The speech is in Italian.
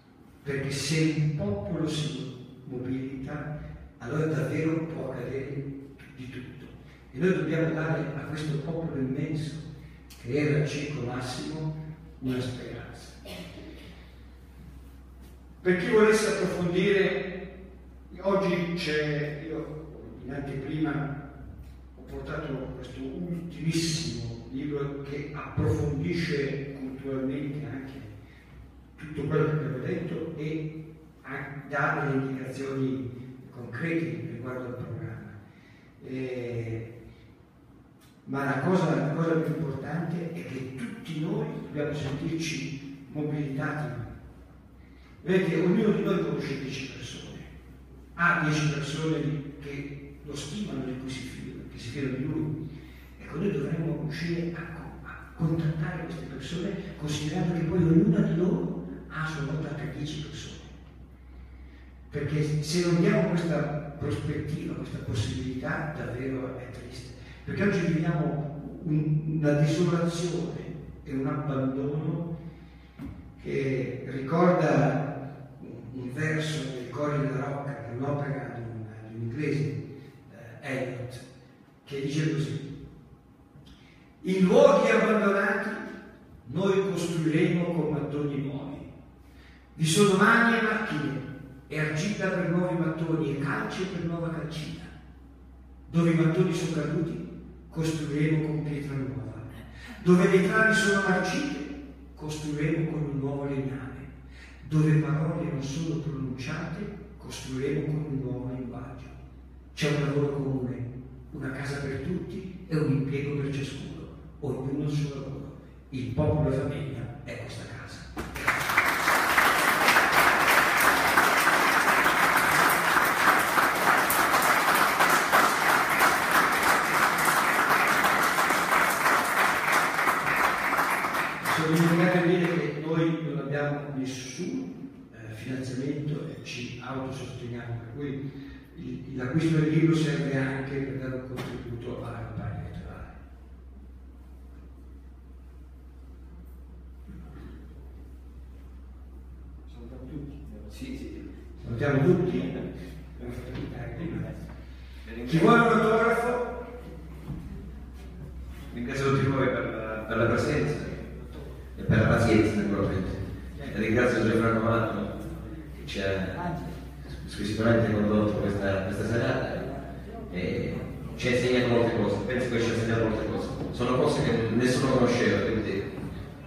Perché se un popolo si mobilita, allora davvero può accadere di tutto. E noi dobbiamo dare a questo popolo immenso, che era il cieco massimo, una speranza. Per chi volesse approfondire, oggi c'è, io in anteprima ho portato questo ultimissimo libro che approfondisce culturalmente anche tutto quello che abbiamo detto e dà delle indicazioni concrete riguardo al programma. E ma la cosa, la cosa più importante è che tutti noi dobbiamo sentirci mobilitati. Vedete, ognuno di noi conosce 10 persone, ha 10 persone che lo stimano, di cui si fidano, che si fidano di lui. Ecco, noi dovremmo riuscire a, a contattare queste persone considerando che poi ognuna di loro ha a sua volta altre 10 persone. Perché se non diamo questa prospettiva, questa possibilità, davvero è triste. Perché oggi viviamo un, una desolazione e un abbandono che ricorda un, verso del Corri della Rocca, un'opera di un, di un inglese, eh, Eliot, che dice così. In luoghi abbandonati noi costruiremo con mattoni nuovi. Vi sono mani e macchine, e argilla per nuovi mattoni, e calce per nuova calcina. Dove i mattoni sono caduti, costruiremo con pietra nuova. Dove le travi sono marcite, costruiremo con un nuovo legname. Dove parole non sono pronunciate, costruiremo con un nuovo linguaggio. C'è un lavoro comune, una casa per tutti e un impiego per ciascuno, ognuno il suo lavoro. Il popolo e famiglia è questa casa. Sono dimenticato di dire che noi non abbiamo nessun eh, finanziamento e ci autososteniamo, per cui l'acquisto del libro serve anche per dare un contributo alla campagna elettorale. Salutiamo tutti. Sì, sì. Salutiamo tutti. Chi vuole un autografo? Ringrazio tutti voi per, per la presenza e per la pazienza naturalmente. Ringrazio Gianfranco Amato che ci ha squisitamente condotto questa, questa serata e ci ha insegnato molte cose, penso che ci ha insegnato molte cose. Sono cose che nessuno conosceva, quindi